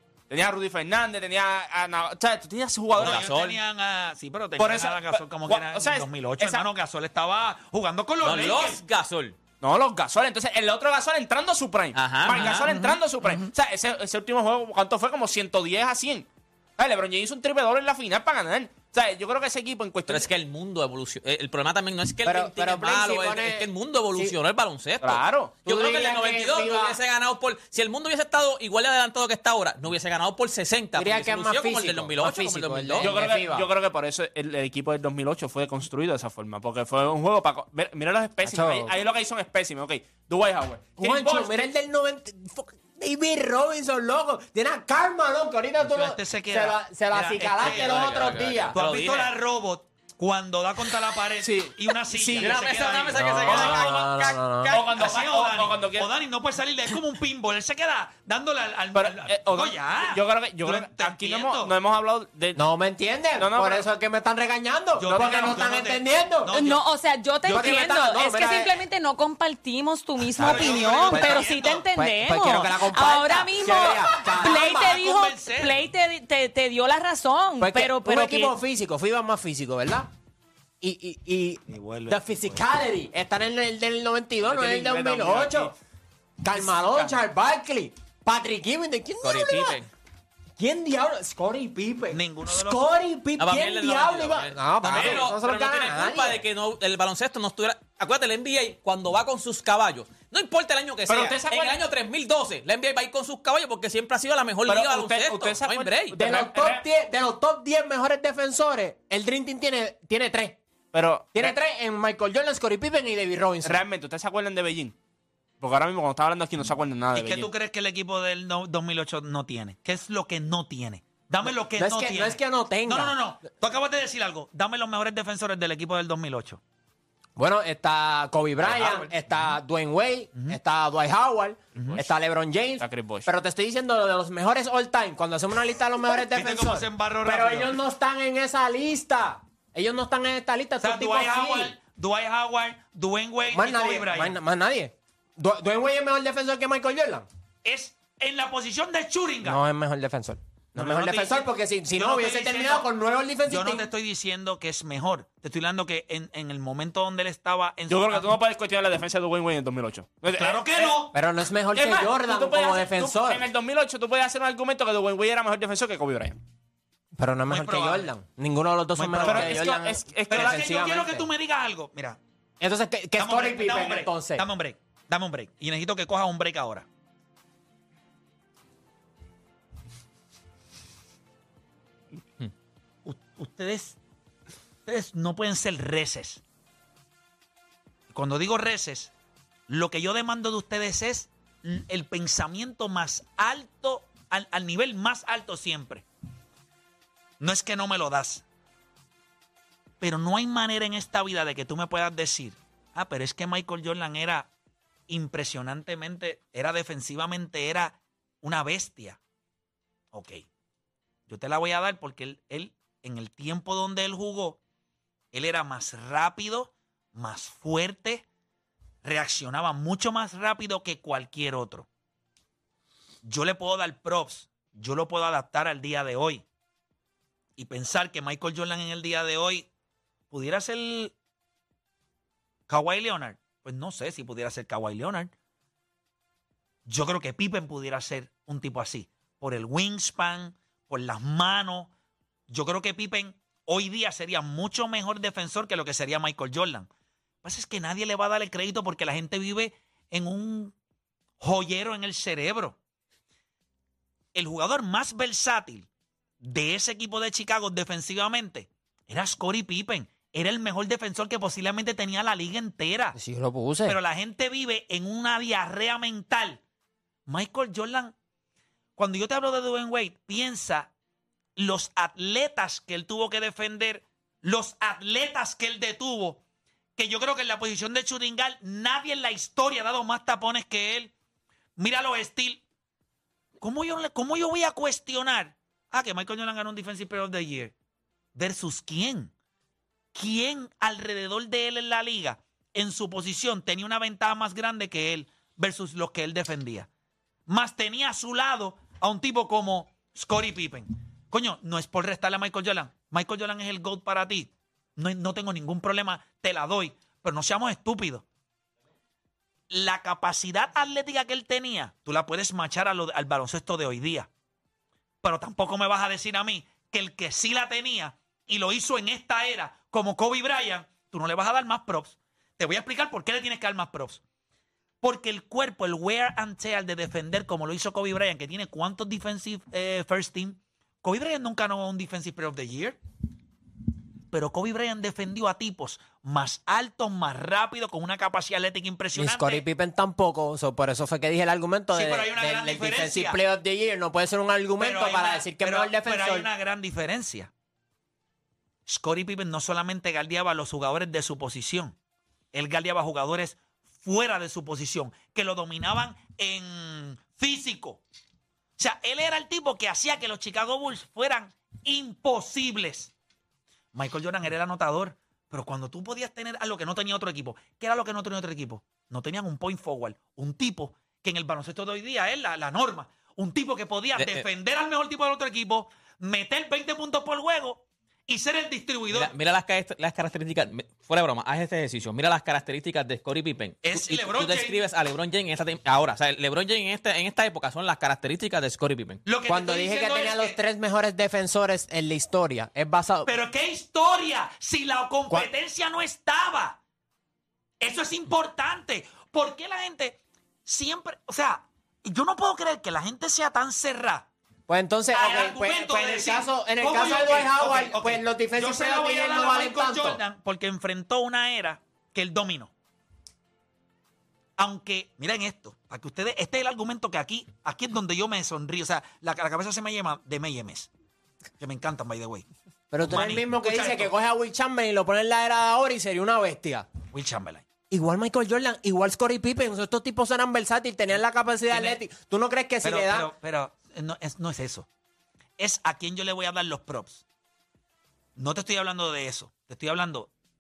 Tenía a Rudy Fernández, tenía a... Na- O sea, tú tenías jugadores... No, Gasol. tenían a, sí, pero Por tenían eso- a Gasol como por- que era o sea, en es- 2008. esa- hermano, Gasol estaba jugando con los No, los Gasol. No, los Gasol. Entonces, el otro Gasol entrando a su prime. Ajá, ajá, Gasol entrando a su prime. O sea, ese, ese último juego, ¿cuánto fue? Como 110 a 100. O sea, LeBron James hizo un triple doble en la final para ganar. O sea, yo creo que ese equipo en cuestión... Pero es que el mundo evolucionó. El problema también no es que el Pero- 20 pero, es malo, si es- pone- es que el mundo evolucionó el baloncesto. Claro. Yo creo que el del dirías que 92 no hubiese ganado por. Si el mundo hubiese estado igual de adelantado que está ahora, no hubiese ganado por 60. Diría que es más lució como el del físico, 2008, más como el físico, el 2002. de- Yo creo, que, yo creo que por eso el, el equipo del 2008 fue construido de esa forma. Porque fue un juego para... Mira los espécimes. Ahí, ahí lo que hay son espécimes. Ok. Dwight Howard. Juancho, mira el del 90. David Robinson, loco. Tiene a Karl Malone, que ahorita tú lo- este se se, queda- la, se la acicalaste este- los otros días. ¿Tú has visto la robot cuando da contra la pared Sí. y una silla? Sí. que Una se mesa, queda una ahí? mesa que se No, queda no, no. O cuando- Así o- o cuando Odani no puede salir, es como un pinball. Él se queda dándole al. al, Pero, al- eh, o- ya. Yo creo que, yo creo que aquí no hemos, no hemos hablado de... No me no, Por eso es que me están regañando. Yo porque no están entendiendo. no, No, o sea, yo te Yo- entiendo. no, es que eh. simplemente no compartimos tu misma opinión, pero sí te. Pues- pues entendemos. Ahora mismo, Play te dijo. Play te, te, te dio la razón, Pues pero, un pero equipo físico, FIBA más físico, ¿verdad? Y, y, y, Y vuelve. the physicality está en el del 92, no en el inglés 2008. Carmalón, Charles Barkley, Patrick Ewing, ¿de quién iba? Pippen. ¿Quién diablo? Scottie Pippen. Ninguno de los- Scottie Pippen. Ah, para mí ¿Quién del diablo 92, iba? No, papi, pero, eso se pero no tiene culpa de que no, el baloncesto no estuviera. Acuérdate, el NBA, cuando va con sus caballos, no importa el año que Pero sea, usted se en el año 3012, la NBA va a ir con sus caballos porque siempre ha sido la mejor Pero liga de baloncesto. usted se no hay break. De los, top re- 10, de los top 10 mejores defensores, el Dream Team tiene, tiene tres. Pero Tiene re- tres en Michael Jordan, Scottie Pippen y David Robinson. realmente, ¿ustedes se acuerdan de Beijing? Porque ahora mismo cuando estaba hablando aquí no se acuerdan nada de ¿Y qué Beijing. tú crees que el equipo del no- 2008 no tiene? ¿Qué es lo que no tiene? Dame lo que no no, es que- tiene. no es que no tenga. No, no, no, no. Tú acabas de decir algo. Dame los mejores defensores del equipo del 2008. Bueno, está Kobe Bryant, Howard. está Dwayne Wade, está Dwight Howard, está LeBron James. Está Chris Bosh. Pero te estoy diciendo de los mejores all time, cuando hacemos una lista de los mejores ¿Viste cómo defensores. se embarró Pero rápido? ellos no están en esa lista. Ellos no están en esta lista. O sea, Dwight. Howard, Dwight Howard, Dwayne Wade Más y Kobe Bryant. más, más nadie. Du- Dwayne Wade es mejor defensor que Michael Jordan. Es en la posición de Churinga. No es mejor defensor. No, No, es mejor no defensor dice- porque si, si no, no hubiese diciendo- terminado con nueve all defensive Yo no te estoy diciendo que es mejor. Te estoy hablando que en, en el momento donde él estaba en Yo su- creo que tú no puedes cuestionar la defensa de Dwayne Wade en el 2008. Claro que Eh, no. Pero no es mejor Es que más, Jordan tú como hacer- tú- defensor. en el 2008 tú puedes hacer un argumento que Dwayne Wade era mejor defensor que Kobe Bryant. Pero no es Muy mejor que probable. Jordan. Ninguno de los dos Muy son mejor probable. que Pero es que- es- es Pero la- es que yo quiero que tú me digas algo. Mira, Entonces, ¿qué, qué dame un Scottie break, dame un Pippen break, entonces? Dame un break. Dame un break. Y necesito que cojas un break ahora. U- ustedes, ustedes no pueden ser reces. Cuando digo reces, lo que yo demando de ustedes es l- el pensamiento más alto, al, al nivel más alto siempre. No es que no me lo das. Pero no hay manera en esta vida de que tú me puedas decir, ah, pero es que Michael Jordan era impresionantemente, era defensivamente, era una bestia. Ok. Yo te la voy a dar porque él, él, en el tiempo donde él jugó, él era más rápido, más fuerte, reaccionaba mucho más rápido que cualquier otro. Yo le puedo dar props, yo lo puedo adaptar al día de hoy. Y pensar que Michael Jordan en el día de hoy pudiera ser Kawhi Leonard. Pues no sé si pudiera ser Kawhi Leonard. Yo creo que Pippen pudiera ser un tipo así. Por el wingspan, por las manos. Yo creo que Pippen hoy día sería mucho mejor defensor que lo que sería Michael Jordan. Lo que pasa es que nadie le va a dar el crédito porque la gente vive en un joyero en el cerebro. El jugador más versátil de ese equipo de Chicago defensivamente era Scottie Pippen. Era el mejor defensor que posiblemente tenía la liga entera. Sí, yo lo puse. Pero la gente vive en una diarrea mental. Michael Jordan, cuando yo te hablo de Dwayne Wade, piensa los atletas que él tuvo que defender, los atletas que él detuvo, que yo creo que en la posición de Churingal nadie en la historia ha dado más tapones que él. Mira los Steel. ¿Cómo yo, ¿Cómo yo voy a cuestionar? Ah, que Michael Jordan ganó un Defensive Player of the Year. ¿Versus quién? ¿Quién alrededor de él en la liga, en su posición, tenía una ventaja más grande que él versus los que él defendía? Más tenía a su lado a un tipo como Scottie Pippen. Coño, no es por restarle a Michael Jordan. Michael Jordan es el GOAT para ti. No, no tengo ningún problema, te la doy. Pero no seamos estúpidos. La capacidad atlética que él tenía, tú la puedes machar al baloncesto de hoy día. Pero tampoco me vas a decir a mí que el que sí la tenía y lo hizo en esta era, como Kobe Bryant, tú no le vas a dar más props. Te voy a explicar por qué le tienes que dar más props. Porque el cuerpo, el wear and tear de defender como lo hizo Kobe Bryant, que tiene cuántos defensive eh, first team. Kobe Bryant nunca ganó un defensive player of the year. Pero Kobe Bryant defendió a tipos más altos, más rápidos, con una capacidad atlética impresionante. Scottie Pippen tampoco. so, por eso fue que dije el argumento Sí, de, pero hay una gran del diferencia. Defensive of the Year. No puede ser un argumento para una- decir que es mejor defensor. Pero hay una gran diferencia. Scottie Pippen no solamente guardiaba a los jugadores de su posición, él guardiaba jugadores fuera de su posición, que lo dominaban en físico. O sea, él era el tipo que hacía que los Chicago Bulls fueran imposibles. Michael Jordan era el anotador, pero cuando tú podías tener algo que no tenía otro equipo, ¿qué era lo que no tenía otro equipo? No tenían un point forward, un tipo que en el baloncesto de hoy día es la, la norma, un tipo que podía De- eh. defender al mejor tipo del otro equipo, meter 20 puntos por juego y ser el distribuidor. Mira, mira las, ca- las características, fuera de broma, haz este ejercicio. Mira las características de Scottie Pippen. Es Tú- y LeBron tú describes a LeBron James en esta, ahora. O sea, LeBron James en, este, en esta época son las características de Scottie Pippen. Lo que te Cuando dije que tenía los que- tres mejores defensores en la historia, es basado. Pero qué historia, si la competencia no estaba. Eso es importante. ¿Por qué la gente siempre, o sea, yo no puedo creer que la gente sea tan cerrada? Pues entonces, ok, pues, pues en el decir, caso, en el ¿cómo caso yo de Dwight Howard, pues los se player la voy a no valen tanto. Jordan porque enfrentó una era que él dominó. Aunque, miren esto, para que ustedes, este es el argumento que aquí, aquí es donde yo me sonrío. O sea, la, la cabeza se me llama de Meyemes. Que me encantan, by the way. Pero tú eres el mismo que escucha dice esto. que coge a Will Chamberlain y lo pone en la era de ahora y sería una bestia. Will Chamberlain. Igual Michael Jordan, igual Scottie Pippen, estos tipos eran versátiles, tenían la capacidad atlética. ¿Tú no crees que si Pero, le da pero, pero no, es, no es eso. Es a quién yo le voy a dar los props. No te estoy hablando de eso. Te estoy hablando.